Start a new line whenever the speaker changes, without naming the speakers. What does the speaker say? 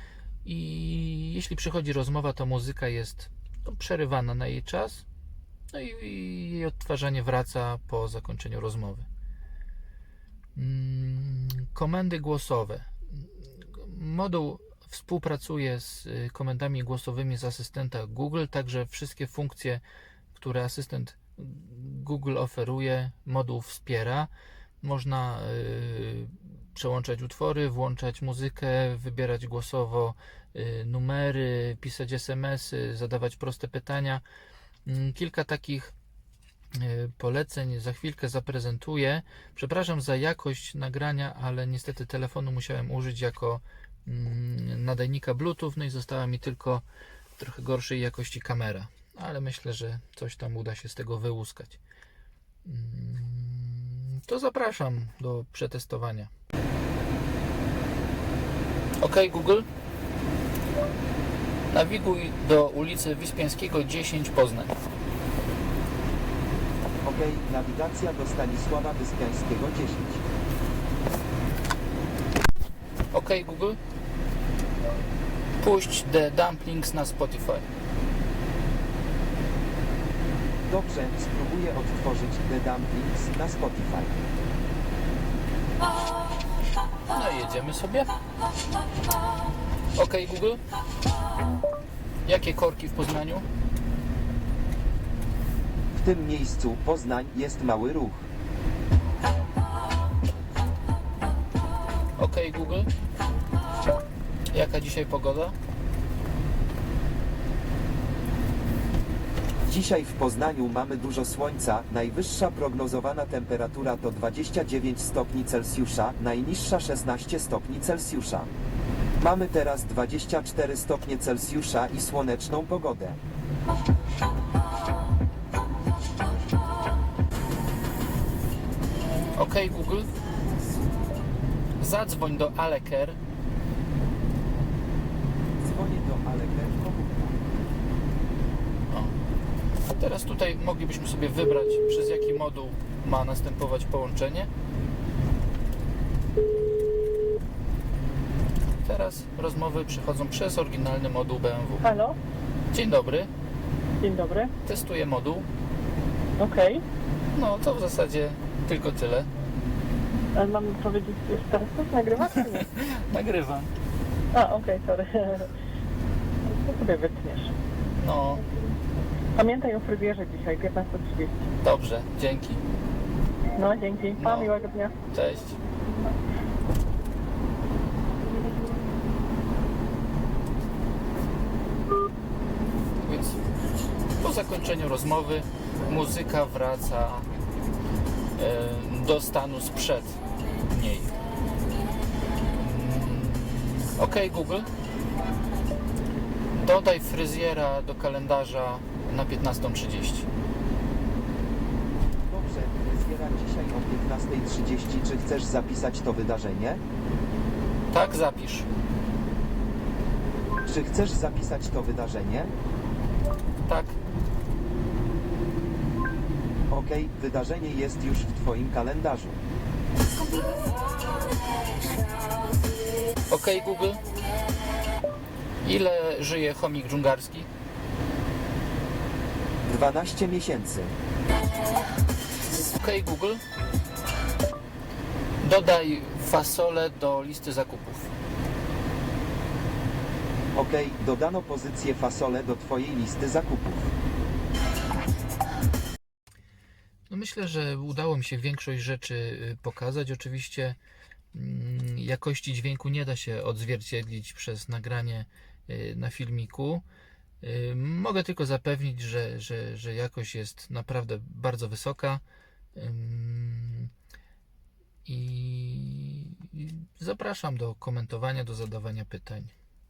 i jeśli przychodzi rozmowa, to muzyka jest no, przerywana na jej czas, no i, jej odtwarzanie wraca po zakończeniu rozmowy. Mm, Komendy głosowe. Moduł współpracuje z y, komendami głosowymi z asystenta Google, także wszystkie funkcje, które asystent Google oferuje, moduł wspiera. Można y, przełączać utwory, włączać muzykę, wybierać głosowo y, numery, pisać SMS-y, zadawać proste pytania. Mm, Kilka takich poleceń za chwilkę zaprezentuję. Przepraszam za jakość nagrania, ale niestety telefonu musiałem użyć jako nadajnika Bluetooth, no i została mi tylko trochę gorszej jakości kamera, ale myślę, że coś tam uda się z tego wyłuskać. Mm, To zapraszam do przetestowania. OK Google. Nawiguj do ulicy Wyspiańskiego 10 Poznań.
Ok, nawigacja do Stanisława Wyspiańskiego 10.
OK Google. Puść The Dumplings na Spotify.
Dobrze, spróbuję odtworzyć The Dumplings na Spotify.
No i jedziemy sobie. OK Google. Jakie korki w Poznaniu?
W tym miejscu Poznań jest mały ruch.
OK Google. Jaka dzisiaj pogoda?
Dzisiaj w Poznaniu mamy dużo słońca, najwyższa prognozowana temperatura to 29 stopni Celsjusza, najniższa 16 stopni Celsjusza. Mamy teraz 24 stopnie Celsjusza i słoneczną pogodę.
OK Google. Zadzwoń do Aleker. O. Teraz tutaj moglibyśmy sobie wybrać, przez jaki moduł ma następować połączenie. Teraz rozmowy przychodzą przez oryginalny moduł BMW.
Halo,
Dzień dobry,
dzień dobry.
testuję moduł.
Okej,
No to w zasadzie tylko tyle.
ale mam powiedzieć już teraz coś nagrywasz czy nie?
Nagrywam.
A, okej, sorry. To sobie wytniesz.
No,
Pamiętaj o fryzjerze dzisiaj, 15.30.
Dobrze, dzięki.
No, dzięki. Pa,
No.
miłego dnia.
Cześć. Więc po zakończeniu rozmowy muzyka wraca e, do stanu sprzed niej. Mm, Ok Google, dodaj fryzjera do kalendarza na 15.30.
Dobrze, fryzjera dzisiaj o 15.30. Czy chcesz zapisać to wydarzenie?
Tak, zapisz.
Czy chcesz zapisać to wydarzenie?
Tak.
Ok, wydarzenie jest już w Twoim kalendarzu.
Ok Google. Ile żyje chomik dżungarski?
12 miesięcy.
Ok Google. Dodaj fasolę do listy zakupów.
Ok, dodano pozycję fasole do Twojej listy zakupów.
No myślę, że udało mi się większość rzeczy y, pokazać. Oczywiście mm, jakości dźwięku nie da się odzwierciedlić przez nagranie na filmiku. Y, Mogę tylko zapewnić, że, że, że jakość jest naprawdę bardzo wysoka. I zapraszam do komentowania, do zadawania pytań.